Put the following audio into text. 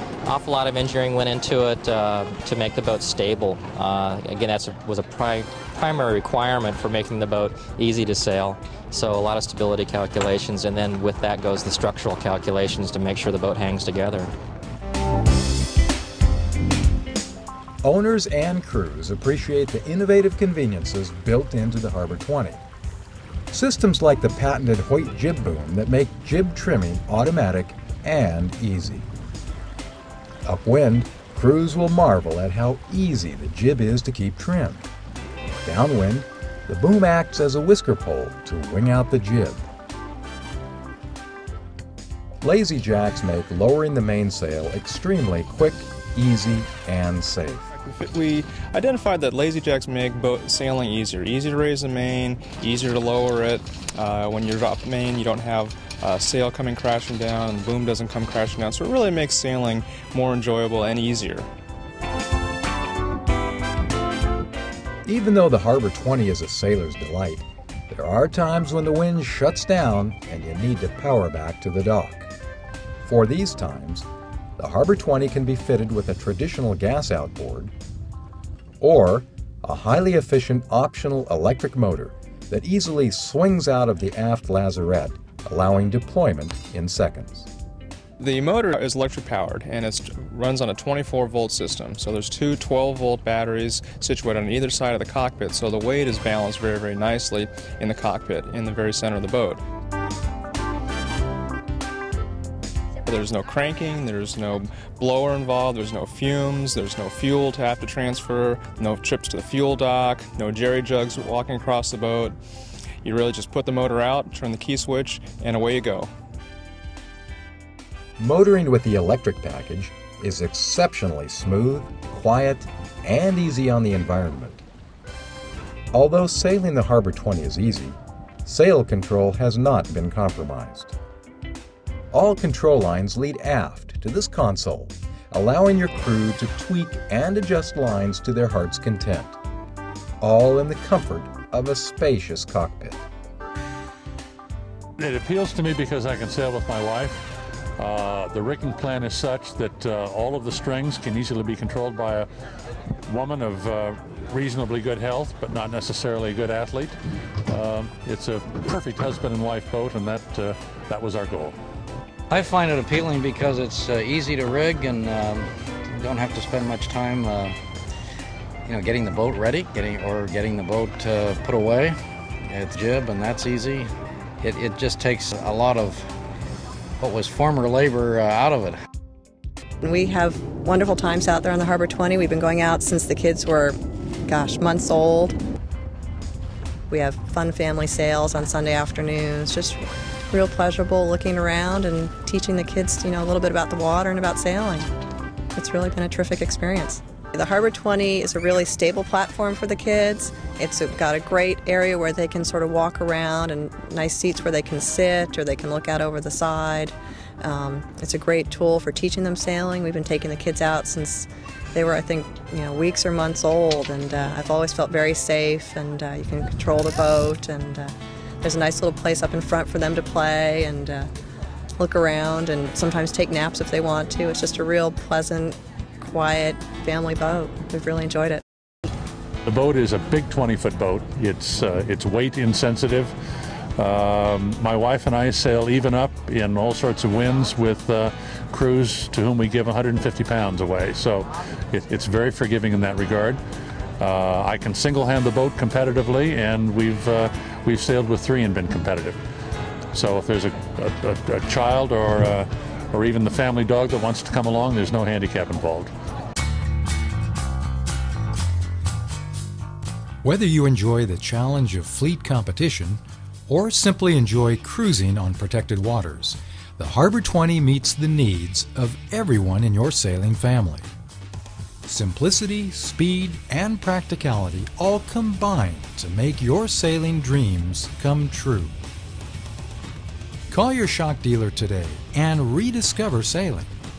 Awful lot of engineering went into it uh, to make the boat stable. Uh, again, that was a pri primary requirement for making the boat easy to sail. So a lot of stability calculations, and then with that goes the structural calculations to make sure the boat hangs together. Owners and crews appreciate the innovative conveniences built into the Harbor 20. Systems like the patented Hoyt jib boom that make jib trimming automatic and easy. Upwind, crews will marvel at how easy the jib is to keep trimmed. Downwind, the boom acts as a whisker pole to wing out the jib. Lazy jacks make lowering the mainsail extremely quick, easy, and safe. We identified that lazy jacks make boat sailing easier. Easy to raise the main, easier to lower it. Uh, when you drop the main, you don't have uh, sail coming crashing down, and boom doesn't come crashing down. So it really makes sailing more enjoyable and easier. Even though the Harbor 20 is a sailor's delight, there are times when the wind shuts down and you need to power back to the dock. For these times, the Harbor 20 can be fitted with a traditional gas outboard or a highly efficient optional electric motor that easily swings out of the aft lazarette, allowing deployment in seconds. The motor is electric powered and it runs on a 24 volt system. So there's two 12 volt batteries situated on either side of the cockpit so the weight is balanced very very nicely in the cockpit in the very center of the boat. There's no cranking, there's no blower involved, there's no fumes, there's no fuel to have to transfer, no trips to the fuel dock, no jerry jugs walking across the boat. You really just put the motor out, turn the key switch, and away you go. Motoring with the electric package is exceptionally smooth, quiet, and easy on the environment. Although sailing the Harbor 20 is easy, sail control has not been compromised. All control lines lead aft to this console, allowing your crew to tweak and adjust lines to their heart's content, all in the comfort of a spacious cockpit. It appeals to me because I can sail with my wife. Uh, the rigging plan is such that uh, all of the strings can easily be controlled by a woman of uh, reasonably good health, but not necessarily a good athlete. Um, it's a perfect husband and wife boat, and that uh, that was our goal. I find it appealing because it's uh, easy to rig and um, don't have to spend much time, uh, you know, getting the boat ready, getting or getting the boat put away at the jib, and that's easy. It, it just takes a lot of what was former labor uh, out of it. We have wonderful times out there on the Harbor 20. We've been going out since the kids were, gosh, months old. We have fun family sails on Sunday afternoons, just real pleasurable looking around and teaching the kids, you know, a little bit about the water and about sailing. It's really been a terrific experience. The Harbor 20 is a really stable platform for the kids. It's got a great area where they can sort of walk around and nice seats where they can sit or they can look out over the side. Um, it's a great tool for teaching them sailing. We've been taking the kids out since they were, I think, you know, weeks or months old, and uh, I've always felt very safe. And uh, you can control the boat, and uh, there's a nice little place up in front for them to play and uh, look around, and sometimes take naps if they want to. It's just a real pleasant quiet family boat. We've really enjoyed it. The boat is a big 20 foot boat. It's, uh, it's weight insensitive. Um, my wife and I sail even up in all sorts of winds with uh, crews to whom we give 150 pounds away. So it, it's very forgiving in that regard. Uh, I can single hand the boat competitively, and we've, uh, we've sailed with three and been competitive. So if there's a, a, a child or, uh, or even the family dog that wants to come along, there's no handicap involved. Whether you enjoy the challenge of fleet competition or simply enjoy cruising on protected waters, the Harbor 20 meets the needs of everyone in your sailing family. Simplicity, speed, and practicality all combine to make your sailing dreams come true. Call your Schock dealer today and rediscover sailing.